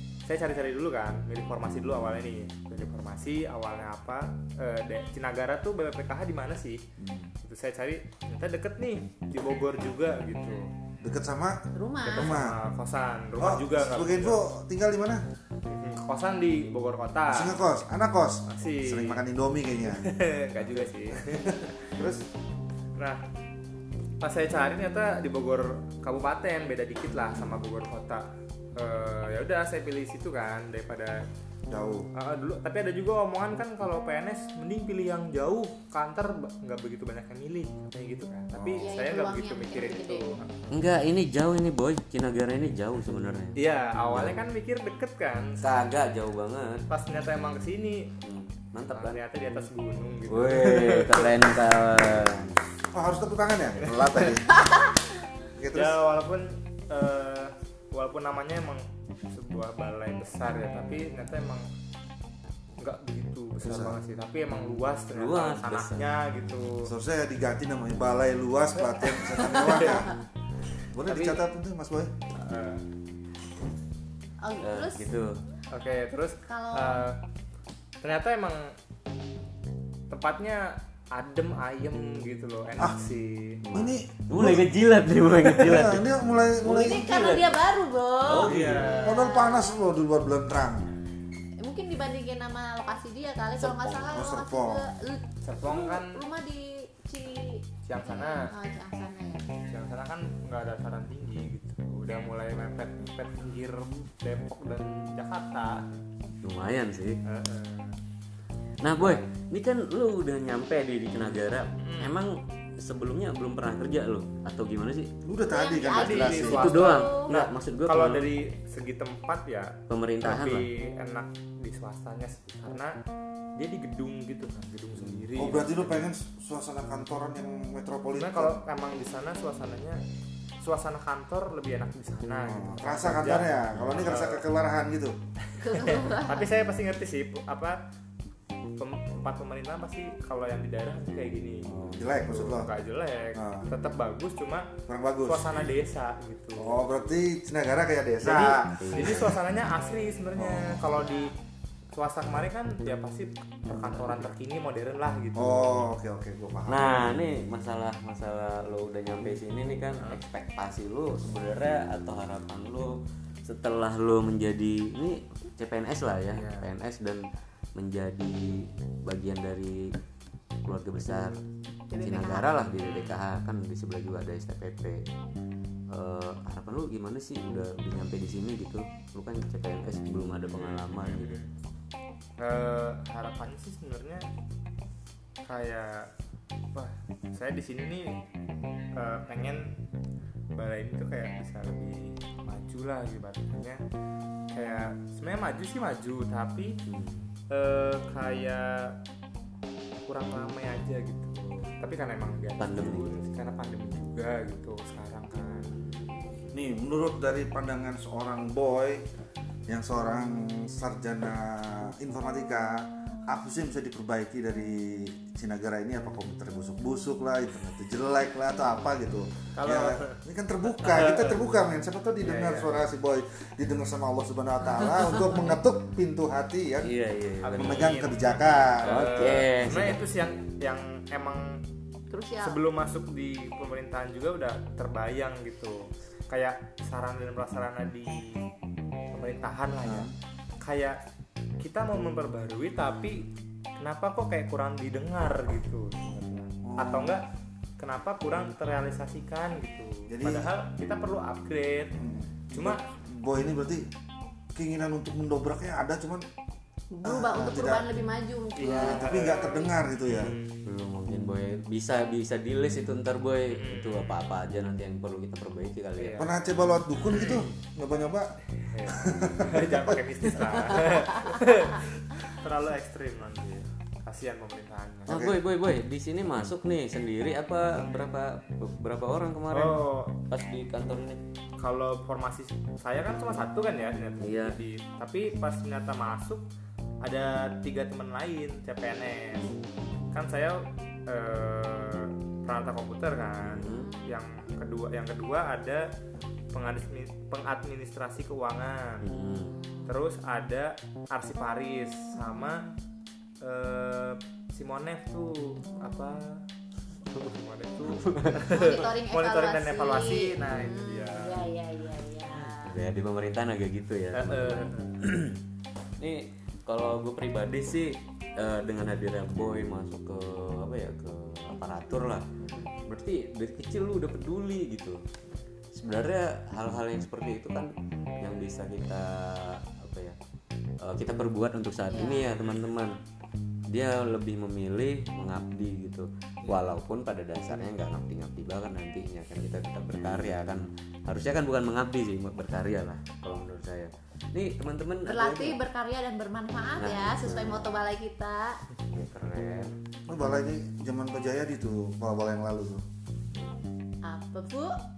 saya cari-cari dulu kan milih formasi dulu awalnya nih milih formasi awalnya apa eh de- Cinagara tuh BPPKH di mana sih itu saya cari ternyata deket nih di Bogor juga gitu Deket sama Rumah. deket Rumah. sama kosan rumah oh, juga nggak Sebagai info tinggal di mana? Hmm, kosan di Bogor kota Masih ngekos, anak kos. Ah. Masih. Sering makan Indomie kayaknya. Enggak juga sih. Terus nah pas saya cari ternyata di Bogor kabupaten beda dikit lah sama Bogor kota Eh, ya udah saya pilih situ kan daripada jauh Ah, dulu tapi ada juga omongan kan kalau PNS mending pilih yang jauh kantor ba- nggak begitu banyak yang milih kayak gitu kan tapi Iya, saya itu nggak uangnya begitu mungkin mikirin gede. itu Enggak, ini jauh ini boy. Cinagara ini jauh sebenarnya. iya awalnya kan mikir deket kan Kagak jauh banget. pas ternyata emang kesini Hmm, Mantap kan? ternyata di atas gunung gitu Wih, keren kawan. oh, harus tepuk tangan ya telat tadi Oke, terus ya walaupun eh, walaupun namanya emang sebuah balai besar ya tapi ternyata emang nggak begitu besar banget sih tapi emang luas ternyata Luas, tanahnya gitu seharusnya diganti namanya balai luas pelatihan kesehatan mewah ya boleh Tapi- dicatat tuh mas boy Eh, Oh, Eh, terus gitu. Oke, terus Kalau- eh, ternyata emang tempatnya adem ayem gitu loh, enak sih. ini Mulai ngejilat nih, mulai ngejilat. Nah, dia mulai mulai ini karena dia baru bro Oh, iya. modal panas loh di luar bulan terang Eh, mungkin dibandingin sama lokasi dia kali kalau nggak salah Oh, lokasi Serpong. ke lu- Serpong lu- kan rumah di Ci siang sana, oh, Ciang sana ya siang sana kan nggak ada dataran tinggi gitu. Udah mulai mepet mepet pinggir Depok dan Jakarta. Lumayan sih. Eh, eh. Nah boy, ini kan lu udah nyampe di, di Cinagara. Emang sebelumnya belum pernah kerja lu atau gimana sih? lu udah Iya, tadi kan udah Tadi jelasin di Itu swasta. doang. Nah, Enggak, maksud gua Nah, Kalau kalau dari segi tempat ya pemerintahan lah. lebih enak di swastanya sih. karena dia di gedung gitu kan, gedung sendiri. Oh berarti lu pengen suasana kantoran yang metropolitan? Sebenarnya kalau kan? emang di sana suasananya suasana kantor lebih enak di sana gitu. Hmm, kerasa kantornya ya? Kalau ini kerasa kekelarahan gitu. Tapi saya pasti ngerti sih pu- apa pem- tempat pemerintah pasti kalau yang di daerah tuh kayak gini. Oh, Jelek maksud lo? Enggak jelek, Ah. tetap bagus cuma Kurang bagus. suasana desa gitu. Oh berarti Cinagara kayak desa. Jadi jadi suasananya asri sebenarnya. Kalau di swasta kemarin kan ya pasti perkantoran terkini modern lah gitu. Oh oke oke gua paham. Nah, ini masalah masalah lo udah nyampe sini nih kan ekspektasi lo sebenarnya atau harapan lo setelah lo menjadi ini CPNS lah ya, Iya. CPNS dan menjadi bagian dari keluarga besar BPKH. Cinagara lah di BPKH kan di sebelah juga ada STPP. Eh, harapan lo gimana sih udah nyampe di sini gitu? Lo kan CPNS belum ada pengalaman Iya, gitu. Eh, harapannya sih sebenarnya kayak wah saya di sini nih eh, pengen balai ini tuh kayak bisa lebih maju lah ibaratnya kayak sebenarnya maju sih maju tapi eh, kayak kurang ramai aja gitu tapi karena emang dia Pandemi. karena pandemi juga gitu sekarang kan Nih menurut dari pandangan seorang boy yang seorang sarjana informatika apa sih yang bisa diperbaiki dari Cinagara ini apa komputer busuk-busuk lah internetnya jelek lah atau apa gitu Kalau- ya, ini kan terbuka kita terbuka men siapa tahu didengar Iya, iya. suara si boy didengar sama Allah Subhanahu Wa Taala untuk mengetuk pintu hati ya Iya iya. iya. Amin. memegang kebijakan Nah, Oke, Eh, sebenarnya sudah. itu sih yang yang emang Nah, terus ya sebelum masuk di pemerintahan juga udah terbayang gitu kayak sarana dan prasarana di pemerintahan lah hmm. ya kayak kita mau memperbarui tapi kenapa kok kayak kurang didengar gitu sebenarnya. atau enggak kenapa kurang terrealisasikan gitu Jadi- Hmm. padahal kita perlu upgrade cuma boy ini berarti keinginan untuk mendobraknya ada cuman berubah Ah, untuk tidak. perubahan lebih maju mungkin Iya. eh, Iya. tapi nggak terdengar gitu ya belum mungkin boy bisa bisa di list itu ntar boy itu apa apa aja nanti yang perlu kita perbaiki kali ya Iya. pernah coba lewat dukun gitu nyoba-nyoba eh, jangan pakai mistis lah terlalu ekstrim nanti kasihan pemerintahannya nah boy boy boy di sini masuk nih sendiri apa berapa berapa orang kemarin oh pas di kantor ini kalau formasi saya kan cuma satu kan ya ternyata Iya. Di- tapi pas ternyata masuk ada tiga teman lain CPNS kan saya eh, peralatan komputer kan Hmm. yang kedua yang kedua ada pengadmi- pengadministrasi keuangan hmm. terus ada arsiparis sama eh, Simonef tuh apa Simonef tuh monitoring, monitoring dan evaluasi. evaluasi nah itu dia ya ya ya ya ya Iya. di pemerintahan agak gitu ya Eh, eh, Nih kalau gue pribadi sih eh, dengan hadirnya boy masuk ke apa ya ke apa aparatur lah berarti dari kecil lu udah peduli gitu sebenarnya hal-hal yang seperti itu kan yang bisa kita apa ya eh, kita perbuat untuk saat ini ya teman-teman dia lebih memilih mengabdi gitu walaupun pada dasarnya nggak ngabdi-ngabdi banget nantinya kan kita tetap berkarya kan harusnya kan bukan mengabdi sih berkarya lah kalau menurut saya nih teman-teman ada berlatih berkarya dan bermanfaat Iya. ya sesuai moto balai kita yang- Ya, keren Oh, bala ini zaman Pak Jayadi tuh, bala-bala yang lalu tuh. apa bu